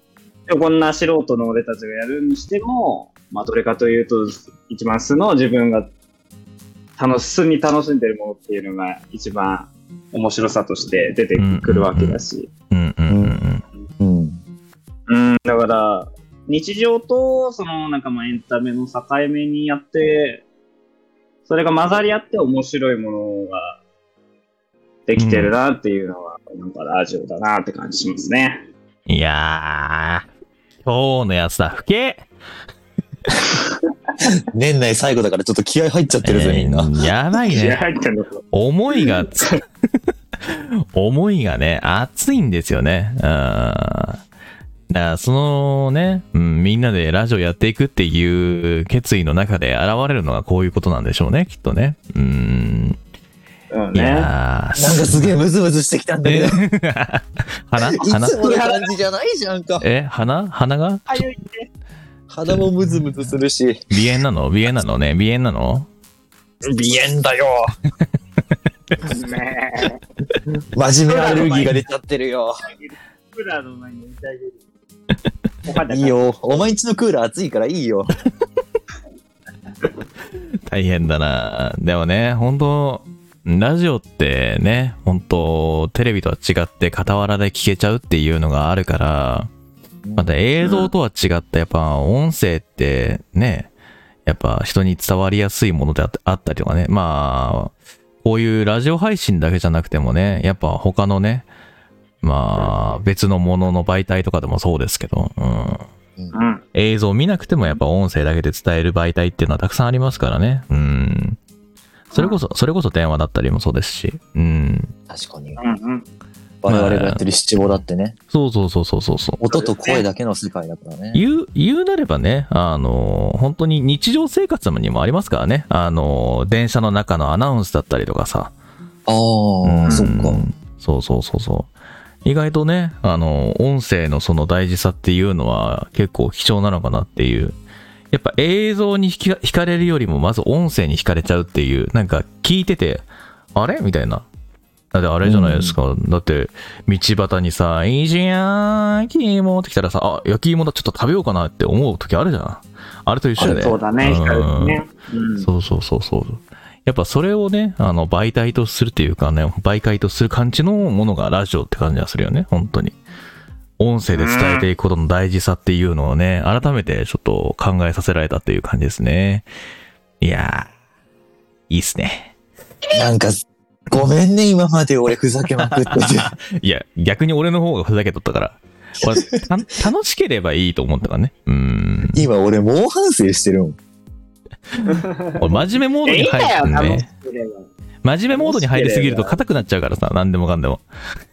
でもこんな素人の俺たちがやるにしても、まあ、どれかというと、一番素の自分が楽し、素に楽しんでるものっていうのが一番面白さとして出てくるわけだし。うん。うん。うん。うん。うん、だから、日常と、その、なんかまあエンタメの境目にやって、それが混ざり合って面白いものができてるなっていうのは、なんかラジオだなって感じしますね。いやー。今日のやつだ、ふけ年内最後だからちょっと気合入っちゃってるぜ、みんな。えーやばい気合ね。入ってんのか思いがつ、思いがね、熱いんですよね。うん。だからそのね、うん、みんなでラジオやっていくっていう決意の中で現れるのがこういうことなんでしょうね、きっとね。うん。うんいね。やー、なんかすげえムズムズしてきたんだけど。いえ鼻鼻つもの感じじゃないじゃんか。え鼻鼻があゆい肌もムズムズするし。鼻炎なの鼻炎なのね鼻炎なの鼻炎だよ。ね真面目アレルギーが出ちゃってるよ。クーラーの前に置いてあげる。お肌がいい。よ。お前んちのクーラー熱いからいいよ。 大変だなでもね本当ラジオってね本当テレビとは違って傍らで聞けちゃうっていうのがあるからまた映像とは違ったやっぱ音声ってねやっぱ人に伝わりやすいものであっあったりとかねまあこういうラジオ配信だけじゃなくてもねやっぱ他のねまあ別のものの媒体とかでもそうですけど、うん、うん。映像見なくてもやっぱ音声だけで伝える媒体っていうのはたくさんありますからね。うん。それこそ、それこそ電話だったりもそうですし。うん。確かに。うんうん。我々がやってる七五だってね、そうそうそうそうそうそう。音と声だけの世界だからね。言う、言うなればね、あの、本当に日常生活にもありますからね。あの、電車の中のアナウンスだったりとかさ。ああ、うんそっか。そうそうそうそう。意外とね、あの、音声のその大事さっていうのは結構貴重なのかなっていう。やっぱ映像に惹か惹かれるよりもまず音声に惹かれちゃうっていう、なんか聞いてて、あれみたいな。だってあれじゃないですか。だって、道端にさ、いいじゃん、焼き芋って来たらさ、あ、焼き芋だ、ちょっと食べようかなって思う時あるじゃん。あれと一緒で。そうだね、光るね。うん。そうそうそうそう。やっぱそれをね、あの媒体とするっていうかね、媒介とする感じのものがラジオって感じがするよね、本当に。音声で伝えていくことの大事さっていうのをね、改めてちょっと考えさせられたっていう感じですね。いやー、いいっすね。なんか、ごめんね、今まで俺ふざけまくってて。いや、逆に俺の方がふざけとったから。俺た 楽しければいいと思ったからね。うーん。今俺猛反省してるもん。俺真面目モードに入るん楽しね。ければ真面目モードに入りすぎると硬くなっちゃうからさ、何でもかんでも。